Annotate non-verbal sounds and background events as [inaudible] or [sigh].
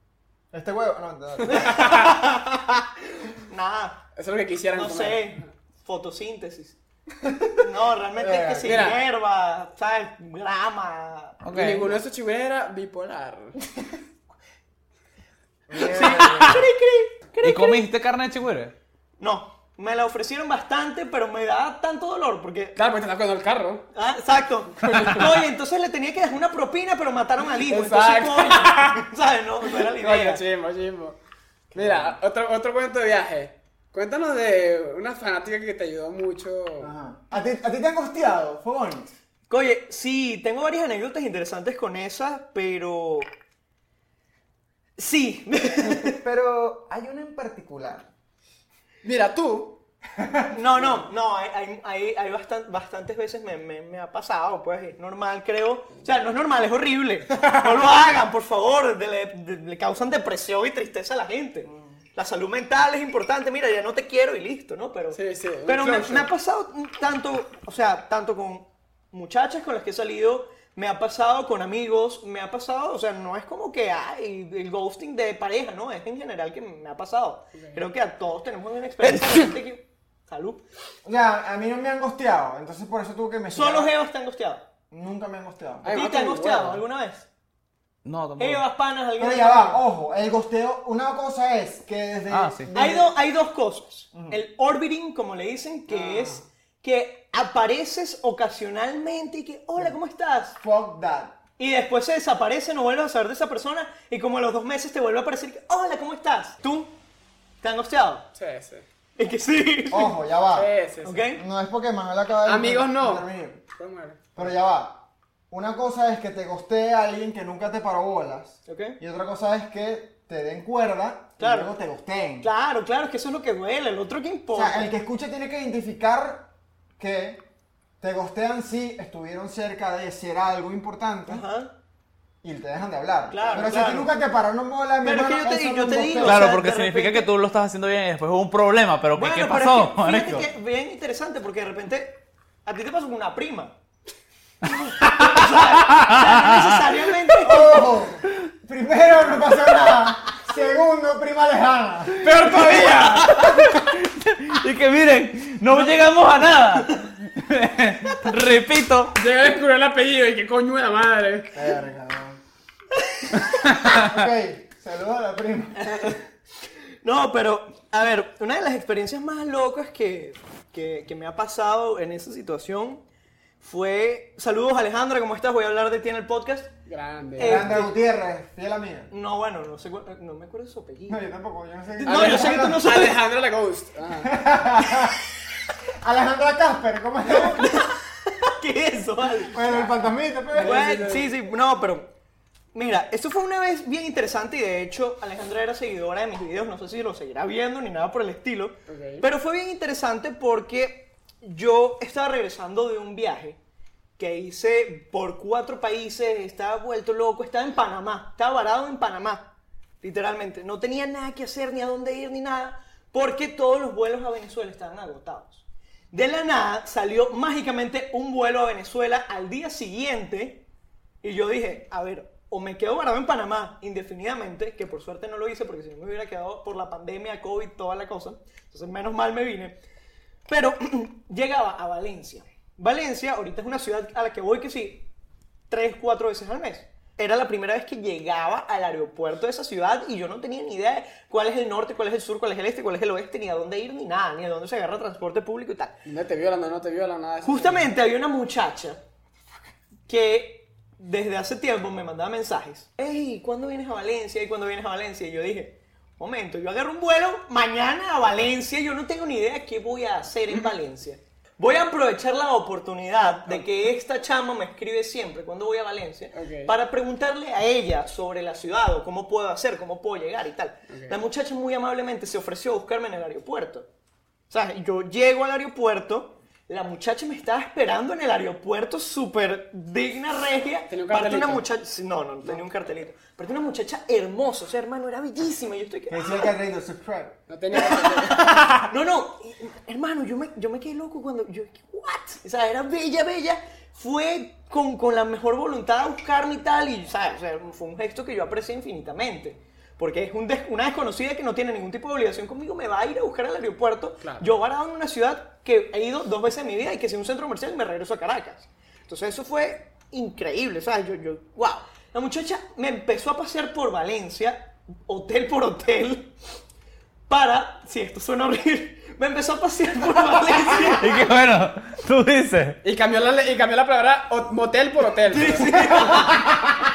Este huevo, no, no, no. Nada. Eso es lo que quisieran No comer. sé. fotosíntesis. [laughs] No, realmente es que sin Eh, Mira. Ah. hierba, ¿sabes? Grama. Ok. Y ninguno de esos chingones era bipolar. [laughs] Cri, cri, cri, ¿Y cri. comiste carne de chigüire? No, me la ofrecieron bastante, pero me da tanto dolor porque. Claro, porque te estás cuidando el carro. Ah, exacto. No, y entonces le tenía que dejar una propina, pero mataron al hijo. Exacto. Entonces, coño, [laughs] ¿sabes? No, no era la Coño, idea. chimbo, chimbo. Mira, otro, otro cuento de viaje. Cuéntanos de una fanática que te ayudó mucho. Ah. Ajá. ¿A ti, a ti te han costeado, Fogón? Oye, sí, tengo varias anécdotas interesantes con esas, pero. Sí. [laughs] Pero hay una en particular. Mira, tú. No, no, no, hay, hay, hay- hay bastan- bastantes veces me, me- me ha pasado, pues es normal, creo. O sea, no es normal, es horrible. No lo hagan, por favor, de- le, de- le causan depresión y tristeza a la gente. Mm. La salud mental es importante, mira, ya no te quiero y listo, ¿no? Pero, Sí, sí, un pero me, closure. me ha pasado tanto, o sea, tanto con muchachas con las que he salido, me ha pasado con amigos, me ha pasado, o sea, no es como que hay el ghosting de pareja, ¿no? Es en general que me ha pasado. Creo que a todos tenemos una [laughs] experiencia. de gente que- Salud. O sea, a mí no me han costeado, entonces por eso tuve que me... Solo Evas te han gosteado. Nunca me han costeado. ¿A Ay, ti va te han con gosteado huevo. alguna vez? No, tampoco. Evas, panas, alguna Pero ya va, oh, ojo, el costeo, una cosa es que desde... Ah, sí. desde- Hay, do- hay dos cosas. El orbiting, como le dicen, que Ah. es que apareces ocasionalmente y que, hola, ¿cómo estás? Fuck that. Y después se desaparece, no vuelves a saber de esa persona y como a los dos meses te vuelve a aparecer que, hola, ¿cómo estás? ¿Tú? ¿Te han gosteado? Sí, sí. Es que sí. Ojo, ya va. [laughs] Sí, sí, sí. ¿Ok? No es porque Manuel acaba de... Amigos, no. intervenir. Pues bueno. Pero ya va. Una cosa es que te costee a alguien que nunca te paró bolas. ¿Ok? Y otra cosa es que te den cuerda Claro. y luego te gosteen. Claro, claro, es que eso es lo que duele, el otro que O importa. sea, el que escuche tiene que identificar que te gostean si estuvieron cerca de ser algo importante Ajá. y te dejan de hablar. Claro, Pero si a ti claro. nunca te pararon bola, mi Pero es que hermano, yo te- eso yo no te es un digo, gosteo. o Claro, sea, porque de significa repente- que tú lo estás haciendo bien y después hubo un problema, pero ¿qué, Bueno, qué pero pasó? es que, fíjate marico? que bien interesante porque de repente a ti te pasó con una prima. [laughs] o sea, no necesariamente. Ojo, primero no pasó nada. Segundo, prima lejana. ¡Peor todavía! y que miren, no llegamos a nada. Repito. Llegué a descubrir el apellido y qué coño de la madre. Verga. ok, saludos a la prima. No, pero a ver, una de las experiencias más locas que, que, que me ha pasado en esa situación fue. Saludos, Alejandra, ¿cómo estás? Voy a hablar de ti en el podcast. Grande. Eh, Alejandra Gutiérrez, fiel amiga. No, bueno, no, sé, cu- no me acuerdo de su apellido. [laughs] No, yo tampoco, yo no sé. No, yo sé que tú no sabes. Alejandra Ah, la Ghost. Ah. Alejandra Casper, ¿cómo estás? [laughs] ¿Qué es [laughs] eso? vale? Bueno, el fantasmita, pues. pero... Bueno, sí, sí, no, pero. Mira, esto fue una vez bien interesante y de hecho Alejandra era seguidora de mis videos, no sé si lo seguirá viendo ni nada por el estilo, Ok. pero fue bien interesante porque yo estaba regresando de un viaje que hice por cuatro países, estaba vuelto loco, estaba en Panamá, estaba varado en Panamá, literalmente, no tenía nada que hacer ni a dónde ir ni nada, porque todos los vuelos a Venezuela estaban agotados. De la nada salió mágicamente un vuelo a Venezuela al día siguiente. Y yo dije, a ver, o me quedo varado en Panamá indefinidamente, que por suerte no lo hice porque si no me hubiera quedado por la pandemia, COVID, toda la cosa. Entonces, menos mal me vine. Pero [clears throat] llegaba a Valencia. Valencia ahorita es una ciudad a la que voy que sí, tres, cuatro veces al mes. Era la primera vez que llegaba al aeropuerto de esa ciudad y yo no tenía ni idea de cuál es el norte, cuál es el sur, cuál es el este, cuál es el oeste, ni a dónde ir, ni nada, ni a dónde se agarra transporte público y tal. No te violan, no, no te violan, nada de eso. Justamente había una muchacha que desde hace tiempo me mandaba mensajes. Ey, ¿cuándo vienes a Valencia? ¿Y cuándo vienes a Valencia? Y yo dije, momento, yo agarro un vuelo mañana a Valencia. Yo no tengo ni idea qué voy a hacer en Valencia. Voy a aprovechar la oportunidad de que esta chama me escribe siempre cuando voy a Valencia Ok. para preguntarle a ella sobre la ciudad o cómo puedo hacer, cómo puedo llegar y tal. La muchacha muy amablemente se ofreció a buscarme en el aeropuerto. O sea, yo llego al aeropuerto, la muchacha me estaba esperando en el aeropuerto, súper digna, regia. Tenía un Parte una cartelito. muchacha, sí, no, no, tenía un cartelito. Parte una muchacha hermosa, o sea, hermano, era bellísima. Yo estoy que... Que decía el carrito, subscribe. No tenía [laughs] que No, no, hermano, yo me, yo me quedé loco cuando yo, ¿what? O sea, era bella, bella. Fue con, con la mejor voluntad a buscarme y tal, y, ¿sabes? O sea, fue un gesto que yo aprecié infinitamente. porque es un des- una desconocida que no tiene ningún tipo de obligación conmigo, me va a ir a buscar al aeropuerto. Claro. Yo varado en una ciudad que he ido dos veces en mi vida y que es un centro comercial y me regreso a Caracas. Entonces eso fue increíble, ¿sabes? Yo, yo, wow. La muchacha me empezó a pasear por Valencia, hotel por hotel, para, si esto suena horrible, [laughs] me empezó a pasear por Valencia. Y que bueno, tú dices. Y cambió la, le- y cambió la palabra o- motel por hotel.